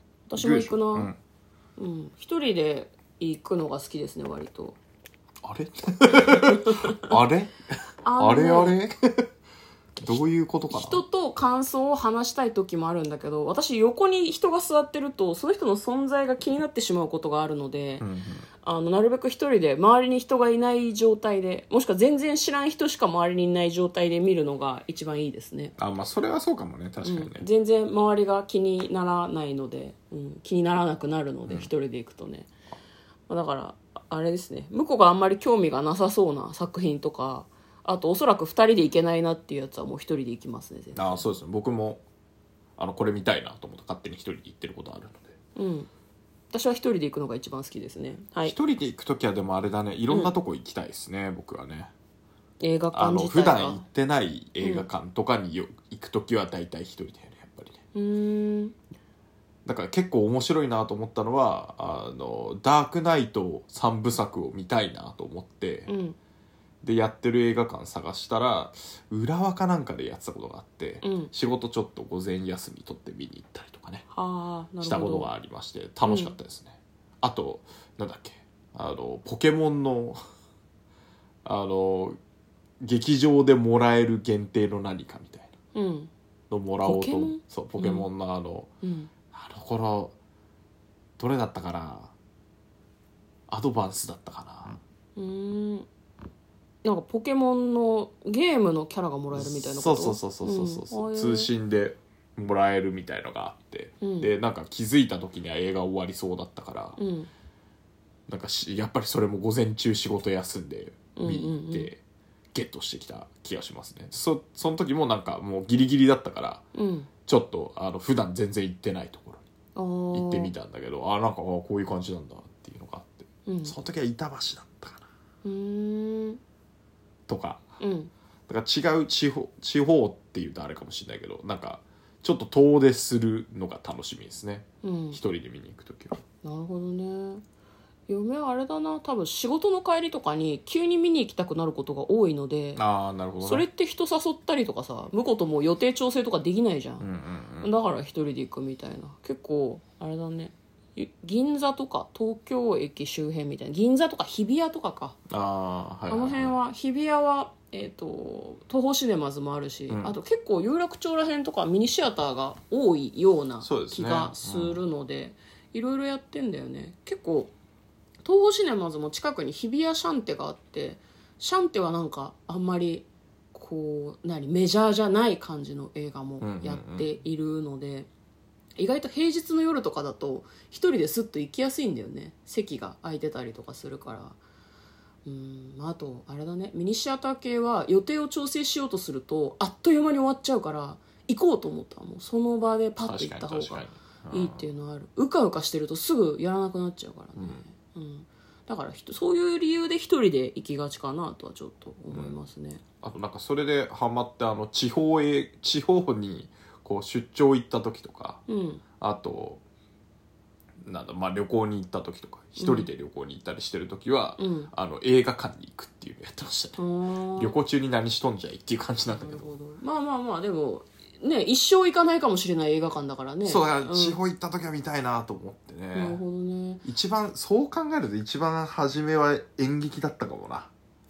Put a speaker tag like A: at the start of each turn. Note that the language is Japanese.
A: 私も行くな。
B: う
A: うん
B: ん、
A: 一人で行くのが好きですね、割と。
B: あれあれ あれあれ どういうことかな
A: 人と感想を話したい時もあるんだけど私横に人が座ってるとその人の存在が気になってしまうことがあるので、
B: うんうん
A: あのなるべく一人で周りに人がいない状態でもしくは全然知らん人しか周りにいない状態で見るのが一番いいですね、
B: あまあそれはそうかもね確か
A: う
B: にね
A: ん、、全然周りが気にならないので、うん、気にならなくなるので一人で行くとね、まあだからああれですね向こうがあんまり興味がなさそうな作品とかあとおそらく二人で行けないなっていうやつはもう一人で行きますね絶対
B: あそうですね僕もあのこれ見たいなと思って勝手に一人で行ってることあるので
A: うん、私は一人で行くのが一番好きですね、はい、
B: 一人で行く時はでもあれだねいろんなとこ行きたいですね、僕はね
A: 映画
B: あ
A: 館
B: の
A: 自
B: 普
A: 体
B: 段行っ
A: が
B: てない映画館とかによ、行く時は大体一人だよねやっぱりね
A: うーん
B: だから結構面白いなと思ったのはあのダークナイト三部作を見たいなと思って、
A: うん
B: でやってる映画館探したら浦和かなんかでやってたことがあって、
A: うん
B: 仕事ちょっと午前休み取って見に行ったりとかね
A: はあなるほど
B: したことがありまして楽しかったですね、あとなんだっけあのポケモンの あの劇場でもらえる限定の何かみたい
A: うん
B: なのもらおう
A: ポケ
B: と
A: モン
B: そうポケモンのあの、
A: うん
B: あの頃どれだったかなアドバンスだったか
A: うーんなんかポケモンのゲームのキャラがも
B: な、
A: らえるみたいな
B: そ
A: こ
B: う
A: と
B: そうそうそうそうそうそう、
A: ん
B: 通信でもらえるみたいのがあって、
A: うん
B: でなんか気づいた時には映画終わりそうだったから、
A: うん
B: なんかしやっぱりそれも午前中仕事休んで見に行っ
A: うんうんうん
B: てゲットしてきた気がしますねそその時もなんかもうギリギリだったから
A: うん
B: ちょっとあの普段全然行ってないところ
A: あー
B: に行ってみたんだけどあなんかあこういう感じなんだっていうのがあって、
A: うんう
B: その時は板橋だったかな
A: ーん
B: とか
A: うん
B: だから違う地方地方っていうとあれかもしれないけどなんかちょっと遠出するのが楽しみですね
A: うん
B: 一人で見に行く時は
A: なるほどね嫁はあれだな多分仕事の帰りとかに急に見に行きたくなることが多いので
B: ああなるほど、ね、
A: それって人誘ったりとかさ向こうともう予定調整とかできないじゃ
B: うん
A: ん、
B: うんうん
A: だから一人で行くみたいな結構あれだねゆ銀座とか東京駅周辺みたいな銀座とか日比谷とかか、
B: ああーはい
A: あの辺
B: は
A: は日比谷は、えー、と東宝シネマズもあるし、
B: うん
A: あと結構有楽町ら辺とかミニシアターが多いような
B: そうです
A: 気
B: ね
A: がするのでいろいろやってんだよね結構東宝シネマズも近くに日比谷シャンテがあってシャンテはなんかあんまりこう何メジャーじゃない感じの映画もやっているので、意外と平日の夜とかだと一人ですっと行きやすいんだよね席が空いてたりとかするから。うんあとあれだねミニシアター系は予定を調整しようとするとあっという間に終わっちゃうから行こうと思ったらもうその場でパッと
B: 確
A: 行
B: か
A: っ
B: に
A: た方
B: 確か
A: が
B: に
A: いいっていうのはあるうかうかしてるとすぐやらなくなっちゃうからね、うんだからひとそういう理由で一人で行きがちかなとはちょっと思いますね、
B: あとなんかそれでハマってあの地方へ地方にこう出張行った時とか
A: うん
B: あとなんだまあ旅行に行った時とか一人で旅行に行ったりしてる時は、
A: うん
B: あの映画館に行くっていうのやってました
A: あ
B: ね、
A: ー
B: 旅行中に何しとんじゃいっていう感じなんだ
A: な
B: け
A: る
B: ど
A: ほどまあまあまあでもね一生行かないかもしれない映画館だからね
B: そうだから
A: ん
B: 地方行った時は見たいなと思って
A: なる
B: ね、
A: ほどね
B: 一番そう考えると一番初めは演劇だったかもな